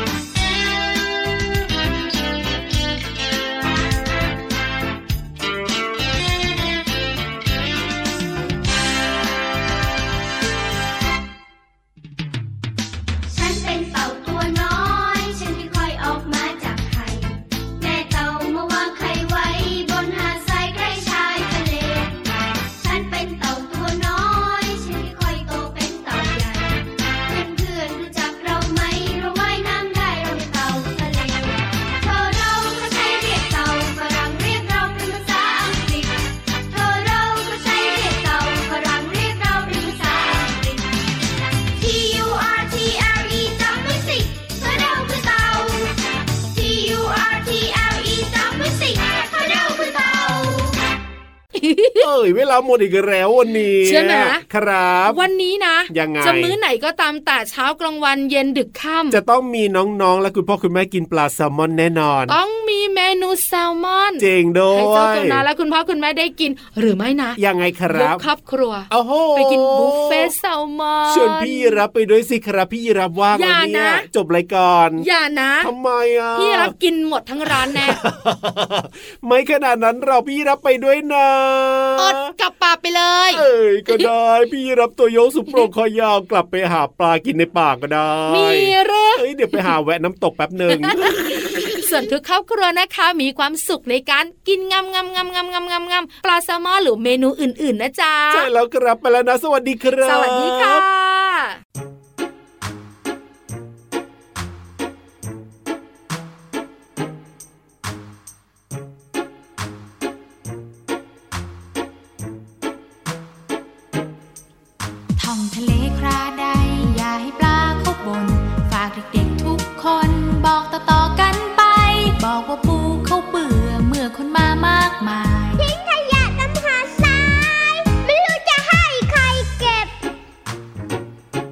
ฉันเป็นเต่าตัวน้อย ฉันค่อยๆออกมาจากไข่ แม่เต่ามาวางไข่ไว้ บนหาดทรายใกล้ชายทะเล ฉันเป็นเต่าตัวน้อย ฉันค่อยๆโตเป็นเต่าใหญ่ เพื่อนๆรู้จักเราไหม เราว่ายน้ำได้เราเป็นเต่าทะเลเทอร์โดเขาใช้เรียกเต่าฝรั่งเรียกเราเป็นภาษาอังกฤษเทอร์โดเขาใช้เรียกเต่าฝรั่งเรียกเราเป็นภาษาอังกฤษ T U R T L E W C ทะเลคือเต่า T U R T L E W C ทะเลคือเต่า เอ้ยเวลาหมดอีกแล้ววันนี้ เชื่อนะ ครับ วันนี้นะ ยังไง จะมื้อไหนก็ตามแต่เช้ากลางวันเย็นดึกค่ำ จะต้องมีน้องๆ และคุณพ่อคุณแม่กินปลาแซลมอนแน่นอน ต้องมีเมนูแซลมอน เจงด้ ให้ ว เจ้าย ตัวนาและคุณพ่อคุณแม่ได้กินหรือไม่นะ ยังไงค ย รั ก บ ครอบครัว โอ้โห ไปกินบุฟเฟ่ต์แซลมอน ชวนพี่รับไปด้วยสิครับพี่รับว่าง อย่า วันนี้ นะ จบรายการ อย่านะ ทำไมอ่ะ พี่รับกินหมดทั้งร้านแน่ ไม่ขนาดนั้นเราพี่รับไปด้วยนะ อดกลับป่ากไปเลย เอ้ยก็ได้ พี่รับตัวโยกสุโปรงคอยาวกลับไปหาปลากินในป่าก็ได้ มีเรื่อง เอ้ยเดี๋ยวไปหาแวะน้ำตกแป๊บหนึ่ง ส่วนทุกครอบครัวนะคะมีความสุขในการกินงำงำงำงำงำงำงำปลาแซลมอนหรือเมนูอื่นๆนะจ๊ะ ใช่แล้วครับไปแล้วนะ สวัสดีครับ สวัสดีค่ะ ท่องทะเลคราใด อย่าให้ปลาเข้าบน ฝากเด็กๆทุกคน บอกต่อๆกันไป บอกว่าปูเขาเบื่อเมื่อคนมามากมาย ทิ้งขยะน้ำหาทราย ไม่รู้จะให้ใครเก็บ